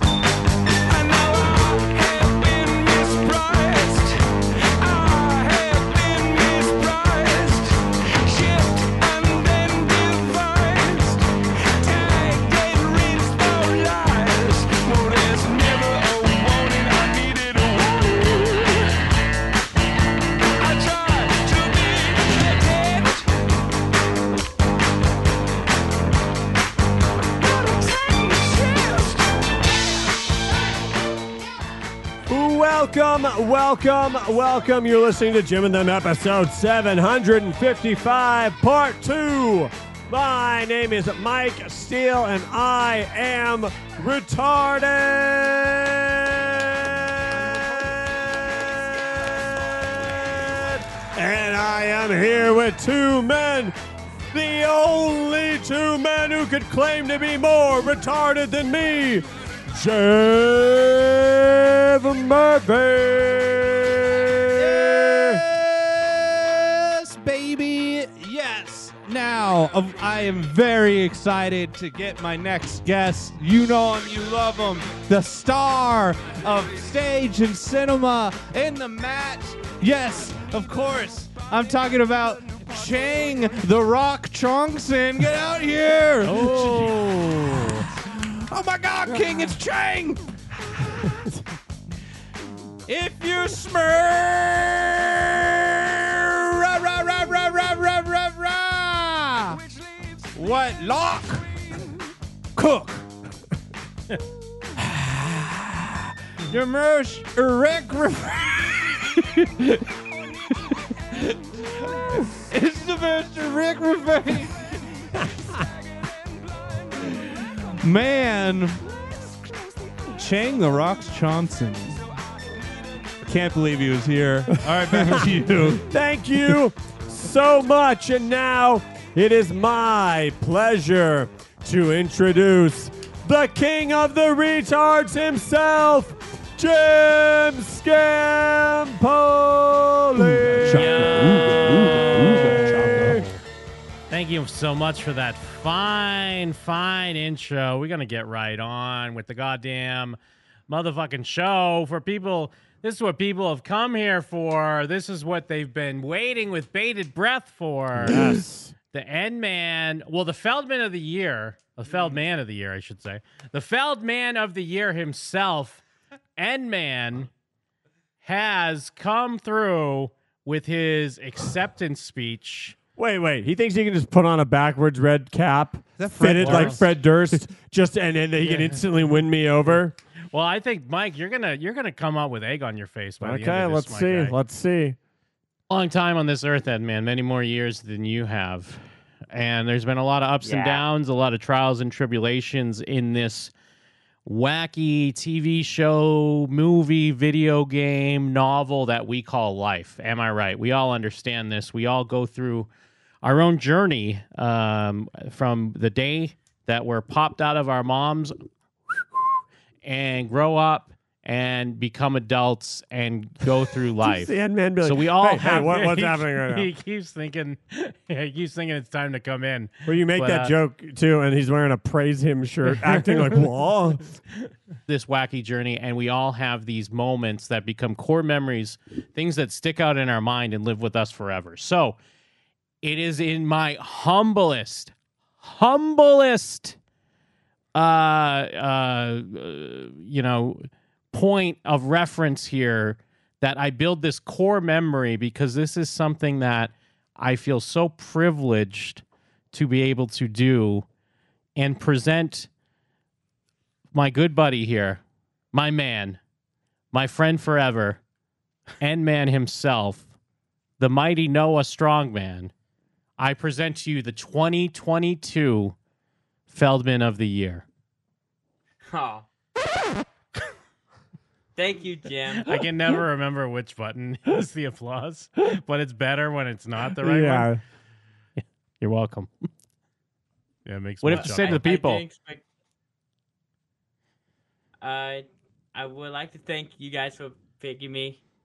And now I have been mispriced. I have been mispriced. Shipped and then devised. Tagged rings, no lies. No, there's never a warning. I needed a warning. I tried to be protected, but I'm taking a chance. Welcome, welcome, welcome. You're listening to Jim and Them episode 755, part two. My name is Mike Steele, and I am retarded. And I am here with two men, the only two men who could claim to be more retarded than me. Jeff Murphy. Yes, baby. Yes. Now, of- I am very excited to get my next guest. You know him, you love him. The star of stage and cinema in the match. Yes, of course. I'm talking about Chang the Rock Chongson. Get out here. Oh. Oh my God, King, it's Chang! if you smurf, rah, rah, rah, rah, rah, rah, rah, rah. What lock? Cook. Your merch, Rick. it's the Mr. Rick Revenge. Man, Chang the Rocks Johnson. Can't believe he was here. All right, back to you. Thank you so much. And now it is my pleasure to introduce the king of the retards himself, Jim Scampoli. Thank you so much for that fine, fine intro. We're gonna get right on with the goddamn motherfucking show for people. This is what people have come here for. This is what they've been waiting with bated breath for. Yes. The N Man, well, the Feldman of the year, the Feldman of the year, I should say, the Feldman of the year himself, N Man, has come through with his acceptance speech. Wait, wait. He thinks he can just put on a backwards red cap, that Fred fitted like Durst? Fred Durst, just and then he can instantly win me over. Well, I think Mike, you're gonna you're gonna come out with egg on your face by the end Okay, of this, let's my see. guy. Let's see. long time on this earth, Ed man, many more years than you have. And there's been a lot of ups and Yeah. downs, a lot of trials and tribulations in this wacky TV show, movie, video game, novel that we call life. Am I right? We all understand this. We all go through our own journey um, from the day that we're popped out of our moms and grow up and become adults and go through life. The N Man. Like, So we all hey, have. Hey, what, what's he- happening right He now? keeps thinking. He keeps thinking it's time to come in. Well, you make But, that uh, joke too, and he's wearing a praise him shirt, acting like whoa. This wacky journey, and we all have these moments that become core memories, things that stick out in our mind and live with us forever. So, it is in my humblest, humblest, uh, uh, you know, point of reference here that I build this core memory because this is something that I feel so privileged to be able to do and present my good buddy here, my man, my friend forever, and man himself, the mighty Noah Strongman. I present to you the 2022 Feldman of the Year. Oh. Thank you, Jim. I can never remember which button is the applause, but it's better when it's not the right yeah. one. You're welcome. Yeah, it makes What Uh, do you have to say I- to the I people? didn't expect- Uh, I would like to thank you guys for picking me.